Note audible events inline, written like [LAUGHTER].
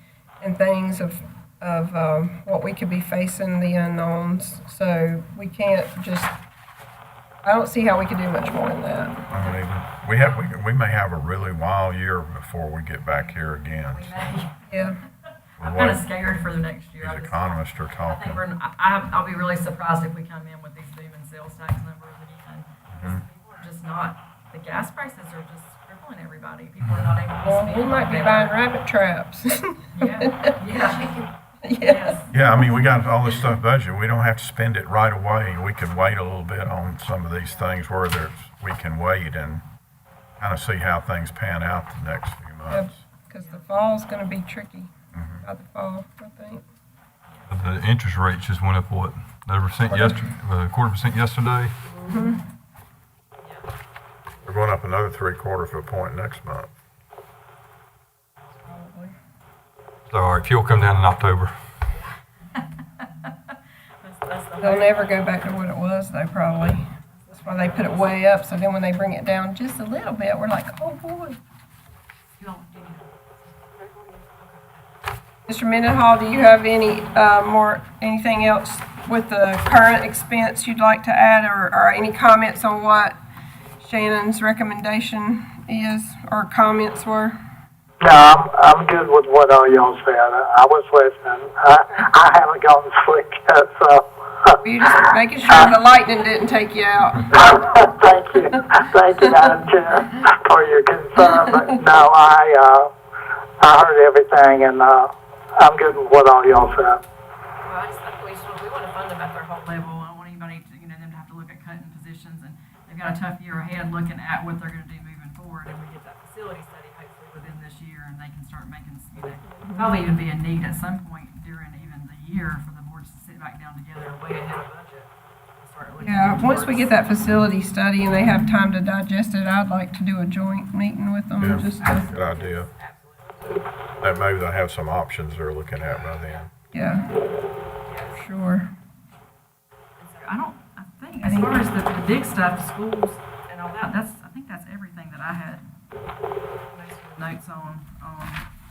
and things of, of um, what we could be facing, the unknowns. So we can't just, I don't see how we could do much more than that. I mean, we have, we, we may have a really wild year before we get back here again. We may. Yeah. I'm What kind of scared for the next year. These I just- economists are I think talking. we're, I, I'm- I'll be really surprised if we come in with these boom and sales tax numbers again. Mm-hmm. Because people are just not, the gas prices are just crippling everybody. People are not able to Well, spend. we might be buying rabbit traps. [LAUGHS] Yeah, yeah, Yes. yes. Yeah, I mean, we got all this stuff budgeted. We don't have to spend it right away. We could wait a little bit on some of these things where there's, we can wait and kind of see how things pan out the next few months. Because the fall's going to be tricky by the fall, I think. The interest rate just went up, what, another percent yesterday, uh, a quarter percent yesterday? We're going up another three quarters of a point next month. Probably. So our fuel come down in October. That's- that's the They'll hope. never go back to what it was though, probably. That's why they put it way up, so then when they bring it down just a little bit, we're like, oh boy. You don't do that. Mr. Mendenhall, do you have any, uh, more, anything else with the current expense you'd like to add, or, or any comments on what Shannon's recommendation is, or comments were? No, I'm, I'm good with what all y'all said. I, I was listening. I, I haven't gotten [LAUGHS] slick yet, so. [LAUGHS] We're just making sure the lightning didn't take you out. Thank you. Thank you, Madam Chair, for your concern. But no, I, uh, I heard everything and, uh, I'm good with what all y'all said. Well, I just think we should, we want to fund them at their whole level. I don't want anybody to, you know, them to have to look at cutting positions and they've got a tough year ahead looking at what they're gonna do moving forward. And we get that facility study hopefully within this year and they can start making, you know, probably even be a need at some point during even the year for the boards to sit back down together and weigh ahead of budget. and start looking Yeah, once we get towards- that facility study and they have time to digest it, I'd like to do a joint meeting with them, Yeah. just to Good idea. That maybe they'll have some options they're looking at by then. Yeah, sure. So I don't, I think, as far as the, the big stuff, schools and all that, that's, I think that's everything that I had notes on, on